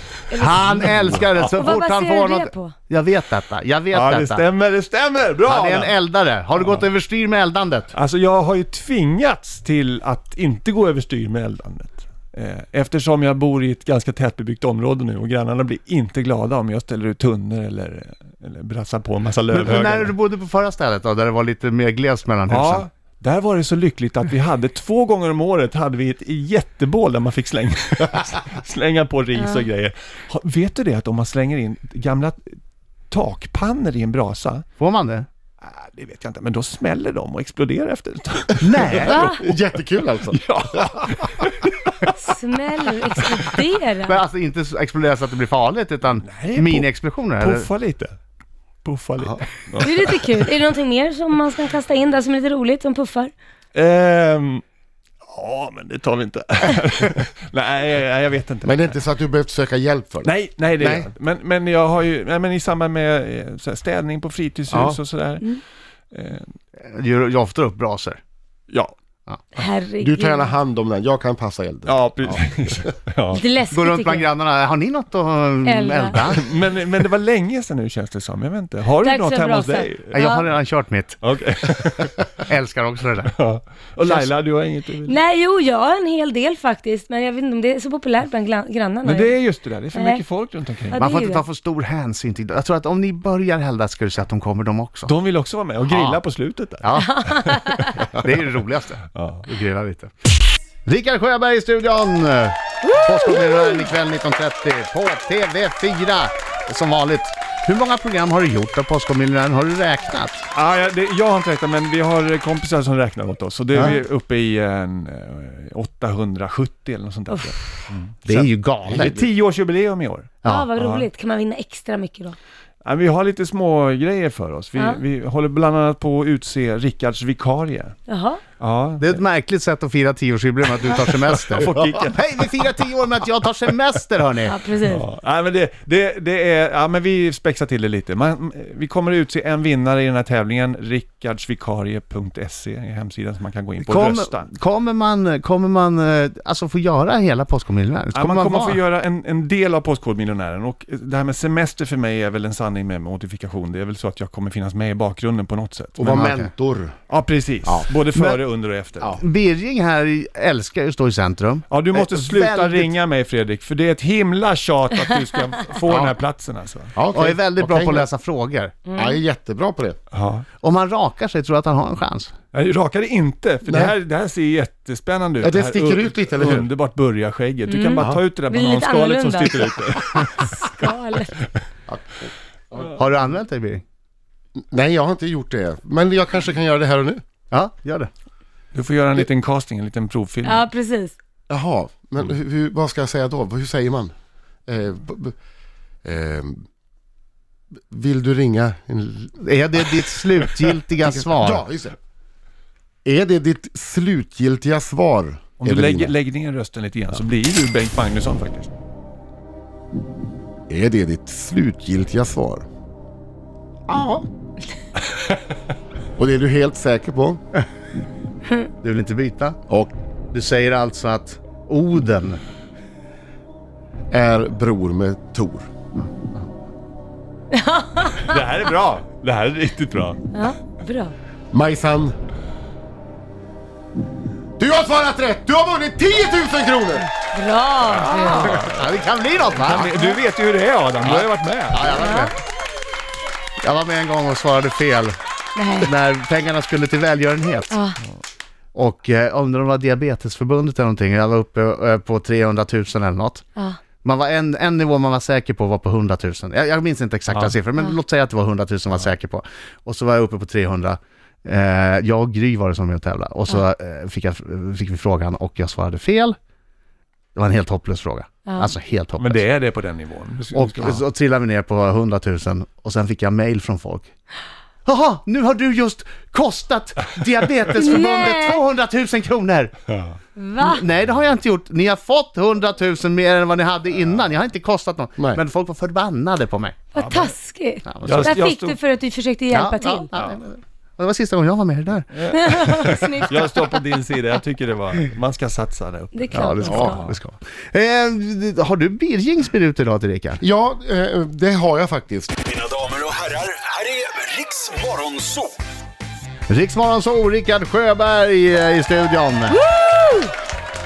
Han älskar det så Och vad fort han baserar får du det något. på? Jag vet detta, jag vet Ja, det detta. stämmer, det stämmer. Bra! Han är en Adam. eldare. Har du gått överstyr med eldandet? Alltså jag har ju tvingats till att inte gå överstyr med eldandet. Eh, Eftersom jag bor i ett ganska tätbebyggt område nu och grannarna blir inte glada om jag ställer ut tunnor eller, eller brassar på en massa Men, men när lövhögar. du bodde på förra stället då, där det var lite mer glest mellan husen? Ja, där var det så lyckligt att vi hade två gånger om året hade vi ett jättebål där man fick slänga, slänga på ris och grejer. Ha, Vet du det att om man slänger in gamla takpannor i en brasa, Får man det? äh, det vet jag inte, men då smäller de och exploderar efter ett tag. Nej! Va? Jättekul alltså. Smäller och exploderar? Men alltså inte så- explodera så att det blir farligt utan Nej, på- miniexplosioner? eller? Puffa lite. Puffa lite. Det är lite kul. Är det någonting mer som man ska kasta in där som är lite roligt, som puffar? Ehm, ja, men det tar vi inte. nej, nej, jag vet inte. Men det är inte så att du behövt söka hjälp för det? Nej, nej det Nej. är jag inte. men, men jag har ju, nej, men i samband med eh, så här, städning på fritidshus Ja. och sådär. Mm. Gör jag ofta upp brasor. Ja, Herregud. Du tar gärna hand om den, jag kan passa elden. ja precis. Ja. Lite läskigt Går runt tycker bland jag. grannarna, har ni något att Elda. eh, elda? Men, men det var länge sedan nu känns det som, jag vet inte. Har du Dags något för hemma hos brasa. dig? Nej, Jag har redan kört mitt. Okej. Älskar också det där. Ja. Och Laila, du har inget du vill? Nej, jo, jag har en hel del faktiskt, men jag vet inte om det är så populärt bland gla- grannarna. Men det är just det där, det är för Nej. mycket folk runt omkring. Ja, det Man får är inte ju ta för stor hänsyn till Jag tror att om ni börjar elda ska du se att de kommer de också. De vill också vara med och grilla Ja. på slutet där. Ja, det är det roligaste. Ja. Och grilla lite. Rickard Sjöberg i studion! Påskkommunrören ikväll 19.30 på TV4. Som vanligt. Hur många program har du gjort av Påskkommunrören? Har du räknat? Ah, ja, det, jag har inte räknat, men vi har kompisar som räknar åt oss. Så det är vi uppe i en, eh, 870 eller något sånt där. tror jag. Det är ju Det är galet. tioårsjubileum i år. Ja, Ja. vad roligt. Kan man vinna extra mycket då? Ja, vi har lite små grejer för oss. Vi, Ja. vi håller bland annat på att utse Rickards vikarie. Jaha. Ja. Det är ett märkligt sätt att fira tioårsjubileum att du tar semester. får kicken. Hej, vi firar tio år med att jag tar semester hörni! Ja, precis. Ja, nej, men det, det, det är, ja, men vi spexar till det lite. Man, vi kommer att utse en vinnare i den här tävlingen. Rickardsvikarie.se är hemsidan som man kan gå in på och rösta. Kommer, kommer man, kommer man eh, alltså få göra hela Påskkommunrören? Ja, man kommer vara- få göra en, en del av Postkodmiljonären och det här med semester för mig är väl en sanning med modifikation. Det är väl så att jag kommer finnas med i bakgrunden på något sätt. Och vara Men, okej. mentor. Ja, precis. Både före, under och efter. Ja. Ja. Birging här i- älskar ju att stå i centrum. du måste Eh, sluta väldigt- ringa mig Fredrik, för det är ett himla tjat att du ska få den här platsen alltså. Ja, okej. Och är väldigt bra Okej. på att läsa frågor. Ja, jag är jättebra på det. Ja. Om han rakar sig tror jag att han har en chans. Jag rakade inte, för det Nej. här, det här ser jättespännande ut. Ja, det här sticker un- ut lite, eller hur? Mm. Underbart burgarskägget. Du kan bara ta ut det där Blir lite bananskalet som annorlunda. sticker ut. Skalet. Har du använt dig Birging? Nej, jag har inte gjort det. Men jag kanske kan göra det här och nu. Ja, gör det. Du får göra en liten casting, en liten provfilm. Ja, precis. Jaha, men Mm. hur, hur, vad ska jag säga då? Hur säger man? Eh, b, b, eh, vill du ringa? En... Är det ditt slutgiltiga svar? Ja, just det. Är det ditt slutgiltiga svar? Om du Evelina? lägger, lägger ner rösten lite grann så blir du Bengt Magnusson faktiskt. Är det ditt slutgiltiga svar? Ja. Och det är du helt säker på? Du vill inte byta? Och Du säger alltså att Oden är bror med Tor. Det här är bra! Det här är riktigt bra. Ja, bra. Majsan. Du har svarat rätt! Du har vunnit 10 000 kronor! Bra! bra. Ja, det kan bli något va? Du vet ju hur det är Adam, du har ju varit med. Ja, jag var med. Jag var med en gång och svarade fel Nej. när pengarna skulle till välgörenhet. Ja. Och eh, undrar om det var Diabetesförbundet eller någonting. Jag var uppe eh, på 300 000 eller något. Ja. Man var en, en nivå man var säker på var på 100 000. Jag, jag minns inte exakta siffror, men låt säga att det var 100 000 man var säker på. Och så var jag uppe på 300. Eh, jag och Gry var det som ville tävla. Och så eh, fick, jag, fick vi frågan och jag svarade fel. Det var en helt hopplös fråga. Alltså helt hopplös. Men det är det på den nivån. Det ska- Och ska- så trillade vi ner på 100 000 och sen fick jag mail från folk. Jaha, nu har du just kostat Diabetesförbundet Nej. 200 000 kronor! Va? Nej, det har jag inte gjort. Ni har fått 100 000 mer än vad ni hade innan. Jag har inte kostat någon. Nej. Men folk var förbannade på mig. Vad taskigt. Ja, men så- Jag- Där jag fick stod- du för att du försökte hjälpa Ja, till. ja, ja. Och det var sista gången jag var med i det där. Snyggt. Jag står på din sida, jag tycker det var... Man ska satsa där uppe. Det är klart man ska. det ska. Eh, har du Birging spyr ut idag till Rickard? Ja, eh, det har jag faktiskt. Mina damer och herrar, här är Riks Morgonzoo! Riksmorgon så, Rickard Sjöberg eh, i studion.